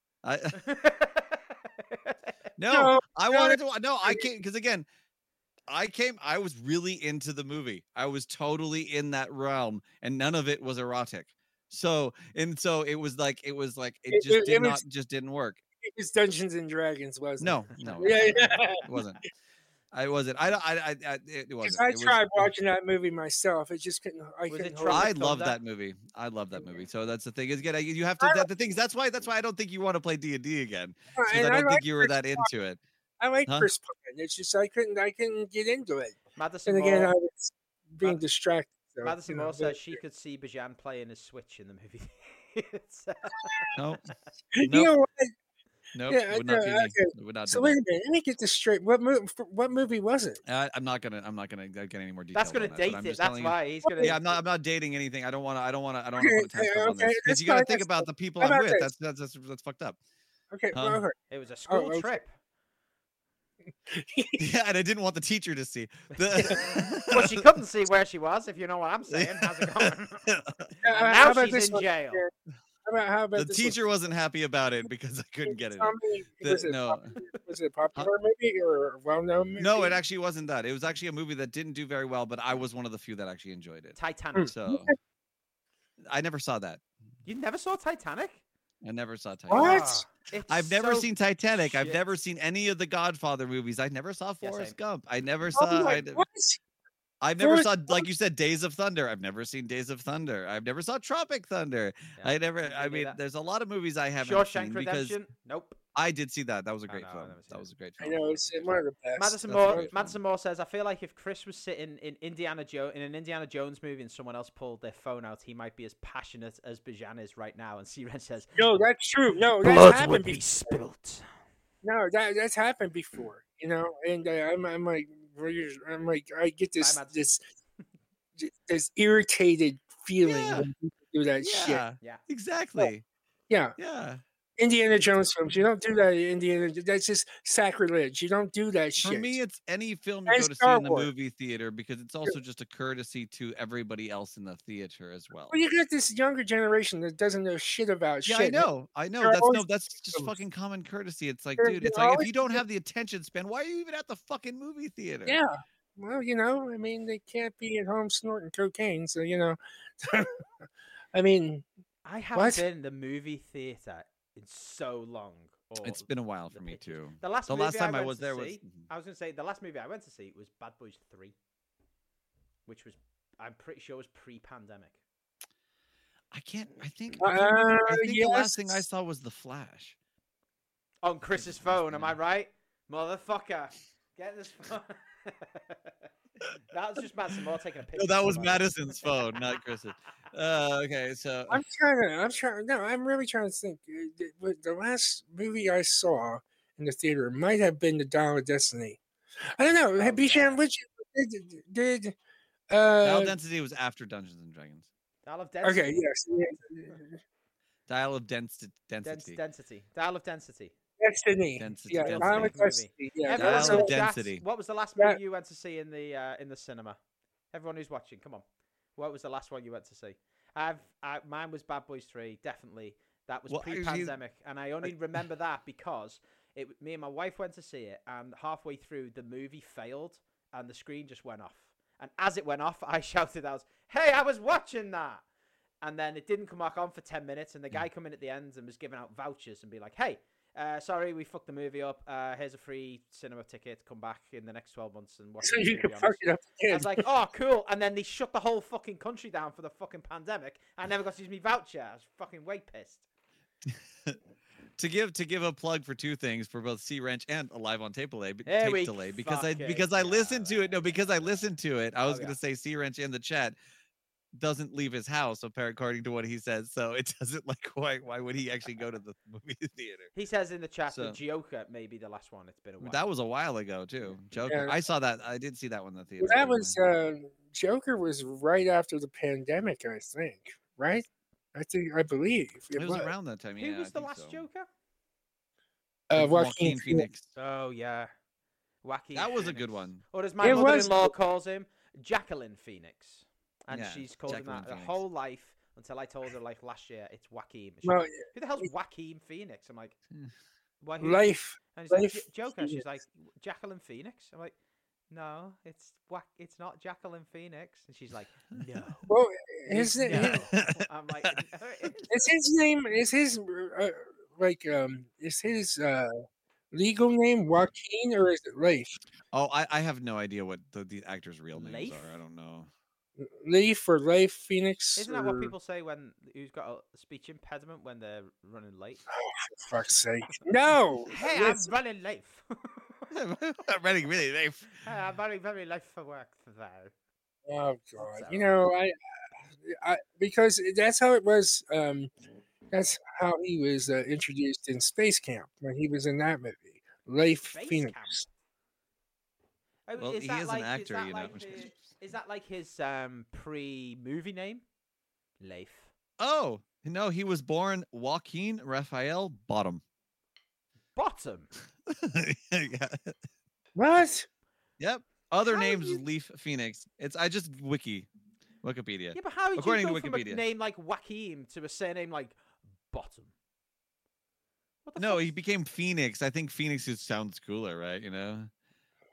I, Oh. No, No, I no, wanted to. wa- No, I it- can't. Because again, I came. I was really into the movie. I was totally in that realm, and none of it was erotic. So and so, it was like it was like it It- just it- did it was- not just didn't work. It's Dungeons and Dragons, wasn't No, it? no, Yeah, it yeah. wasn't. I wasn't. I don't. I. I. I it Because wasn't. I It was- tried watching that movie myself. It just couldn't. I Was it Tropic couldn't. hold I it. Thunder? love that movie. I love that movie. So that's the thing. Is again, I- you have to. I That, the things. That's why. That's why I don't think you want to play D and D again. Because I And don't I like. think you were that into it. I like Huh? Chris Pine. It's just I couldn't. I couldn't get into it. Madison And again, I Moore, was being distracted. So, Madison you know, Moore it- says she could see Bajan playing his Switch in the movie. It's, uh, No. You Nope. know what? Nope. Yeah, I would not know, be I me. could- Would not. So do that. wait a minute. Let me get this straight. What movie? What movie was it? I, I'm not gonna. I'm not gonna uh, get any more that's details. going to on that, date but I'm it. just That's telling you- why he's going to. Yeah, I'm not. I'm not dating anything. I don't want to. I don't want to. I don't want to Okay, put a time okay, stamp on okay, this that's because you got to fine, think that's about fine. the people How I'm about with. this? That's that's that's, that's fucked up. Okay, Huh? well, okay. It was a school okay. trip. yeah, and I didn't want the teacher to see. The- Well, she couldn't see where she was, if you know what I'm saying. How's it going? Uh, And how now about she's this in one? jail. How about, how about the this teacher wasn't happy about it because I couldn't One? get it. Tell in. me, The- was, it no. popular, was it a popular movie or a well-known movie? No, it actually wasn't that. It was actually a movie that didn't do very well, but I was one of the few that actually enjoyed it. Titanic. So I never saw that. You never saw Titanic? I never saw Titanic. What? Ah, it's I've never so- seen Titanic. I've shit. never seen any of the Godfather movies. I never saw Yeah, Forrest same. Gump. I never Oh saw. my- I, what? have never Forrest saw, like you said, Days of Thunder. I've never seen Days of Thunder. I've never saw Tropic Thunder. Yeah, I never. didn't I do mean, that. there's a lot of movies I haven't seen Shawshank because Redemption. Nope. I did see that. That was a Oh, great no, I've film. never seen That it. was a great I film. know it's one of the best. Madison that's a Moore. great Madison Moore says, "I feel like if Chris was sitting in Indiana Joe in an Indiana Jones movie and someone else pulled their phone out, he might be as passionate as Bajan is right now." And C Ren says, No, that's true. No, that's "Blood happened would before. be spilt." No, that that's happened before, you know. And uh, I'm, I'm like, where you- I'm like, I get this Madsen. this j- this irritated feeling Yeah. when people do that shit. Yeah, Yeah. exactly. Yeah, Yeah. Indiana Jones films. You don't do that, in Indiana. That's just sacrilege. You don't do that For shit. me, it's any film And you go to see Star in the Wars. movie theater because it's also just a courtesy to everybody else in the theater as well. well, you got this younger generation that doesn't know shit about Yeah, shit. I know. I know. There are That's always no. That's just victims. fucking common courtesy. It's like, There- dude. there It's are like if always you don't victims. have the attention span, why are you even at the fucking movie theater? Yeah. Well, you know, I mean, they can't be at home snorting cocaine, so you know. I mean, I haven't What? been in the movie theater in so long. Or It's been a while for the me pictures. too. the last. The movie last time I went was to there was. see- I was going to say the last movie I went to see was Bad Boys Three, which was I'm pretty sure was pre-pandemic. I can't. I think. I, can't remember- I Uh, think the last thing I yes. saw was The Flash. On Chris's it was phone, am I then. right? Motherfucker. Get this phone. that was just Madison Moore taking a picture. No, that of was somebody. Madison's phone, not Chris's. Uh, okay, so I'm trying to. I'm trying. No, I'm really trying to think. Uh, the- But the last movie I saw in the theater might have been The Dial of Destiny. I don't know. Oh, Have yeah. Bishan, which did, did Dial uh, Density was after Dungeons and Dragons. Dial of density. okay, yes, yeah, Mm-hmm. Dial of densi- Dens- density. density. Dial of density. Destiny, Density, yeah, Density. Dial of Movie. Destiny, yeah, Dial Everyone of that's a- in the chat, Density. what was the last Yeah. movie you went to see in the uh, in the cinema? Everyone who's watching, come on. What was the last one you went to see? I've I, mine was Bad Boys Three, definitely. That was Well, I- you- pre-pandemic, and I only remember that because it. w- Me and my wife went to see it, and halfway through the movie failed, and the screen just went off. And as it went off, I shouted out, "Hey, I was watching that!" And then it didn't come back on for ten minutes, Hmm. and the guy come in at the end and was giving out vouchers and be like, "Hey, uh, sorry, we fucked the movie up. Uh, here's a free cinema ticket. Come back in the next 12 months and watch so it. you to can be fuck honest." it up I again. was like, oh, cool. And then they shut the whole fucking country down for the fucking pandemic. I never got to use my voucher. I was fucking way pissed. to give to give a plug for two things for both Sea Wrench and Alive on Tape Delay, b- There tape we delay because I fucking because I go, listened to it. there No, because I listened to it. I was Okay. gonna say Sea Wrench in the chat doesn't leave his house appar- according to what he says. So it doesn't like why why would he actually go to the movie theater? He says in the chat So- that Joker may be the last one. It's been a while. That was a while ago too. Joker. Yeah. I saw that. I did see that one in the theater. Well, that anyway. was uh, Joker was right after the pandemic, I think. Right? I think I believe it was around that time. Who yeah, was I the think last so. Joker? uh, Joaquin, Joaquin Phoenix. Phoenix. Oh, yeah. Wacky. That was a good Phoenix. one. Or as my It was- mother-in-law calls him, Jacqueline Phoenix. And Yeah, she's called Jacqueline him that her Phoenix. whole life until I told her like last year it's Joaquin. She's Well, like, Who the hell's it- Joaquin Phoenix? I'm like, Yeah. why? who- life. And she's like, life "J- Joker. She's Phoenix. like, "W- Jacqueline Phoenix. I'm like, no, it's Whack. It's not Jacqueline Phoenix. And she's like, no. Well, it his, is his not." I'm like, "No, it is." is his name is his uh, like um is his uh legal name Joaquin or is it Leif? Oh, I, I have no idea what the, the actors' real names Leif? are. I don't know. Leif or Leif Phoenix? isn't that what or- people say when who's got a speech impediment when they're running late? For fuck's sake! No. Hey, I'm Listen, running late. Running really late. Hey, I'm Uh, very, very late for work today. oh god! You terrible. know I, I because that's how it was. Um, that's how he was uh, introduced in Space Camp when he was in that movie. Leif Space Phoenix. Camp? Oh, Well, is he that is like, an is actor, that you know. like his- Is that like his um, pre-movie name? Leif. Oh no, he was born Joaquin Raphael Bottom. Bottom. yeah. What? Yep. Other How names you- Leaf Phoenix. It's I just wiki, Wikipedia. Yeah, but how did According you to go from a Wikipedia. name like Joaquim to a surname like Bottom? What the No, fuck? he became Phoenix. I think Phoenix just sounds cooler, right? You know.